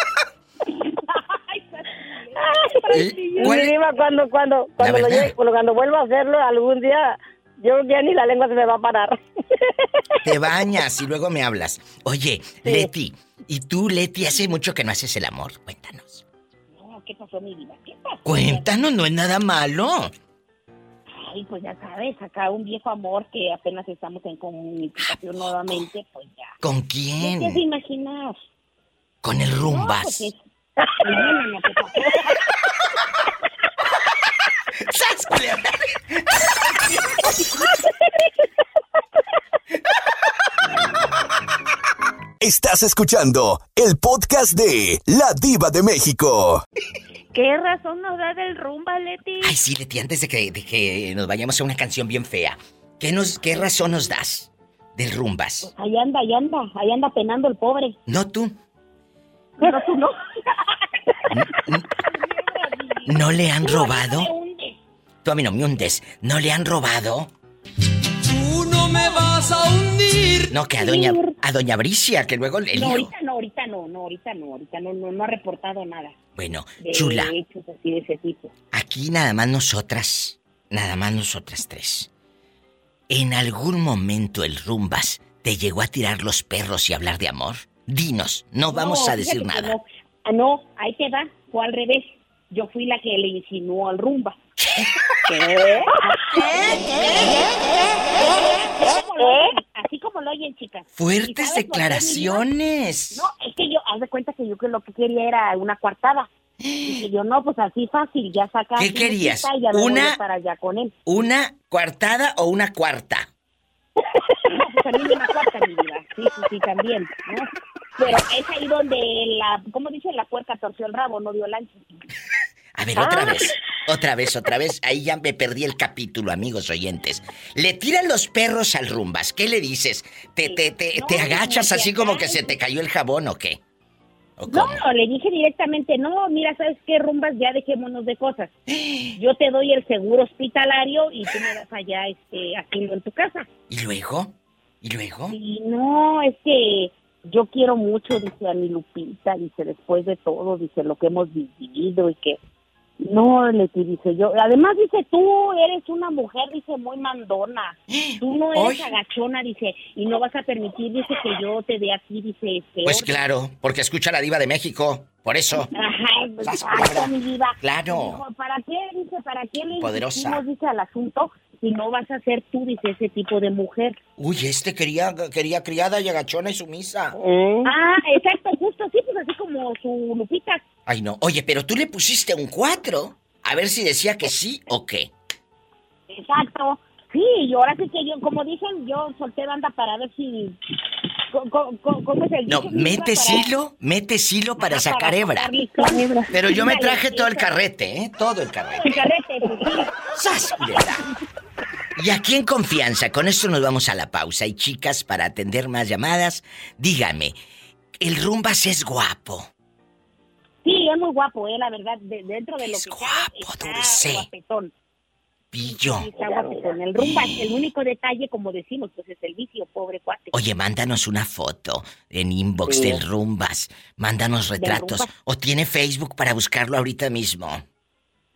¿Eh? cuando, cuando, cuando, lo cuando vuelva a hacerlo algún día, yo ya ni la lengua se me va a parar. Te bañas y luego me hablas. Oye, Leti, ¿y tú, Leti, hace mucho que no haces el amor? Cuéntanos. No, ¿qué pasó, mi vida? ¿Qué pasó? Cuéntanos, no es nada malo. Ay, pues ya sabes, acá un viejo amor que apenas estamos en comunicación nuevamente, pues ya. ¿Con quién? ¿Qué te imaginas? Con el rumbas. No, pues no, no, no, Estás escuchando el podcast de La Diva de México. ¿Qué razón nos da del rumba, Leti? Ay, sí, Leti, antes de que, que nos vayamos a una canción bien fea, ¿qué, nos, ¿qué razón nos das del rumbas? Pues ahí anda, ahí anda, ahí anda penando el pobre. No tú. Pero tú no. ¿No le han robado? Tú a mí no me hundes. ¿No le han robado? Tú no me vas a hundir. No, que a doña, a doña Bricia, que luego le No, ahorita no, ahorita no, no, ahorita no, ahorita no, no, no ha reportado nada. Bueno, chula. Hechos así de ese tipo. Aquí nada más nosotras, nada más nosotras tres. ¿En algún momento el rumbas te llegó a tirar los perros y hablar de amor? Dinos, no vamos a decir nada. No. Ah, no, ahí te va, fue al revés. Yo fui la que le insinuó al rumba. ¿Qué? Así como lo oyen, chicas. Fuertes declaraciones. No, es que yo, haz de cuenta que yo que lo que quería era una coartada. Y yo, no, pues así fácil, ya saca. ¿Qué querías? una, para allá con él. ¿Una coartada o una cuarta? no, pues mí una cuarta, mi vida. Sí, sí, sí, también, ¿no? Pero es ahí donde la, ¿cómo dice? La puerca torció el rabo, no dio el ancho. A ver, otra ah. vez, otra vez, otra vez. Ahí ya me perdí el capítulo, amigos oyentes. Le tiran los perros al rumbas. ¿Qué le dices? ¿Te, te, te, te agachas así como que se te cayó el jabón o qué? no, le dije directamente, no, mira, ¿sabes qué, rumbas? Ya dejémonos de cosas. Yo te doy el seguro hospitalario y tú me das allá, este, haciendo en tu casa. ¿Y luego? ¿Y luego? Y no, es que yo quiero mucho, dice a mi Lupita, dice, después de todo, dice, lo que hemos vivido y que no, Leti, dice yo. Además, dice, tú eres una mujer, dice, muy mandona. Tú no eres agachona, dice, y no vas a permitir, dice, que yo te dé aquí, dice, Pues claro, porque escucha la diva de México, por eso. Ajá, pues, mi diva. Claro. ¿Para qué, dice, para qué le Poderosa. dice, al asunto si no vas a ser tú, dice, ese tipo de mujer? Uy, este quería, quería criada y agachona y sumisa. Ah, exacto, justo así, pues así como su Lupita. Ay, no. Oye, pero tú le pusiste un 4. A ver si decía que sí o qué. Exacto. Sí, y ahora sí que yo, como dicen, yo solté banda para ver si... ¿Cómo, es el No, mete silo, mete silo para sacar hebra. Pero yo me traje todo el carrete, ¿eh? Todo el carrete. El carrete, ¡Sas, Y aquí en confianza, con esto nos vamos a la pausa. Y chicas, para atender más llamadas, dígame, ¿el Rumbas es guapo? Sí, es muy guapo, eh, la verdad. dentro de lo es que guapo, dulce. Guapetón. Pillo. está guapetón. El rumba, el único detalle, como decimos, pues es el vicio, pobre cuate. Oye, mándanos una foto en inbox del rumbas. Mándanos retratos. ¿O tiene Facebook para buscarlo ahorita mismo?